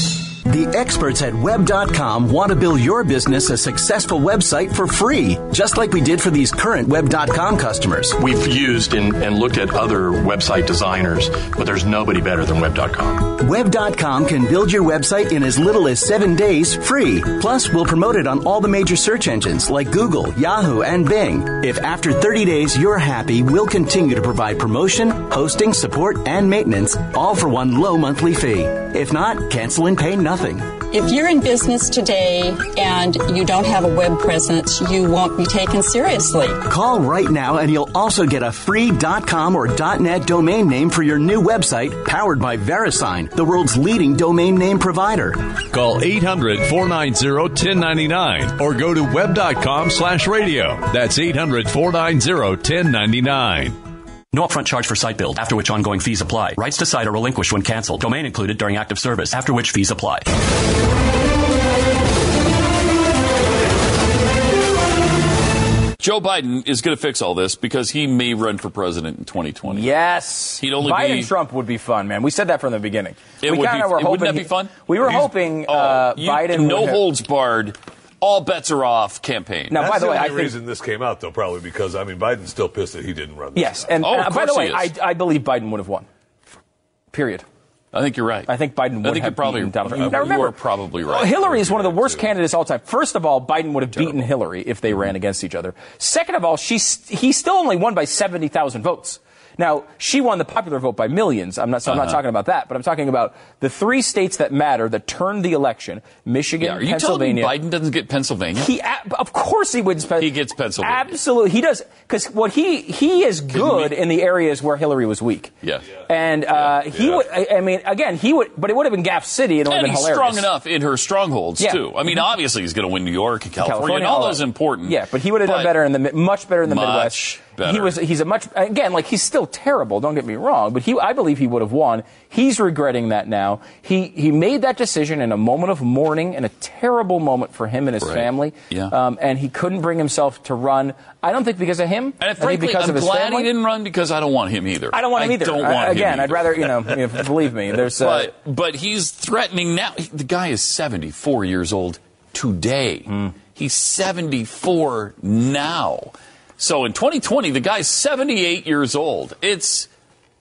The experts at web.com want to build your business a successful website for free, just like we did for these current web.com customers. We've used and, and, looked at other website designers, but there's nobody better than web.com. Web.com can build your website in as little as seven days free. Plus, we'll promote it on all the major search engines like Google, Yahoo, and Bing. If after 30 days you're happy, we'll continue to provide promotion, hosting, support, and maintenance, all for one low monthly fee. If not, cancel and pay nothing. Nothing. If you're in business today and you don't have a web presence, you won't be taken seriously. Call right now and you'll also get a free .com or .net domain name for your new website powered by VeriSign, the world's leading domain name provider. Call 800-490-1099 or go to web.com slash radio. That's 800-490-1099. No upfront charge for site build, after which ongoing fees apply. Rights to site are relinquished when canceled. Domain included during active service, after which fees apply. Joe Biden is going to fix all this because he may run for president in 2020. Yes, he'd only Biden be, Trump would be fun, man. We said that from the beginning. It we would be, were it, wouldn't that he, be fun? We were hoping oh, uh, you- Biden no would have- holds barred, all bets are off campaign. Now, That's by the way, only I think- reason this came out though, probably because I mean Biden's still pissed that he didn't run. This Yes, out. and Oh, of uh, by the course way, he I, is. I believe Biden would have won. Period. I think you're right. I think Biden would I think have you're probably beaten Donald you, Trump. Now, remember, Oh, you are probably right. Hillary is one of the worst too. candidates of all time. First of all, Biden would have beaten Hillary if they ran against each other. Second of all, she's, he still only won by 70,000 votes. Now, she won the popular vote by millions. I'm not, so I'm Uh-huh. not talking about that, but I'm talking about the three states that matter that turned the election, Michigan, Yeah, are you telling me Pennsylvania. Biden doesn't get Pennsylvania? He ab- of course he wins. Pen- He gets Pennsylvania. Absolutely, he does because what he he is good me? in the areas where Hillary was weak. Yeah. and uh, he Yeah. would. I, I mean, again, he would, but it would have been Gap City. It would have and been he's strong hilarious. enough in her strongholds Yeah. Mm-hmm. too. I mean, obviously he's going to win New York and California, California, and all, all those that. important. Yeah, but he would have done better in the Mi- much better in the Much Midwest. better. He was he's a much again like he's still terrible. Don't get me wrong, but he I believe he would have won. He's regretting that now. He he made that decision in a moment of mourning and a terrible moment for him and his Right. family. Yeah. Um, and he couldn't bring himself to run. I don't think because of him. I And think frankly, because I'm of his glad family. he didn't run because I don't want him either. I don't want him either. don't I- want him again, I'd either. rather you know, you know, believe me. There's uh, But but he's threatening now. He- The guy is 74 years old today. Hmm. He's 74 now. So in 2020, the guy's 78 years old. It's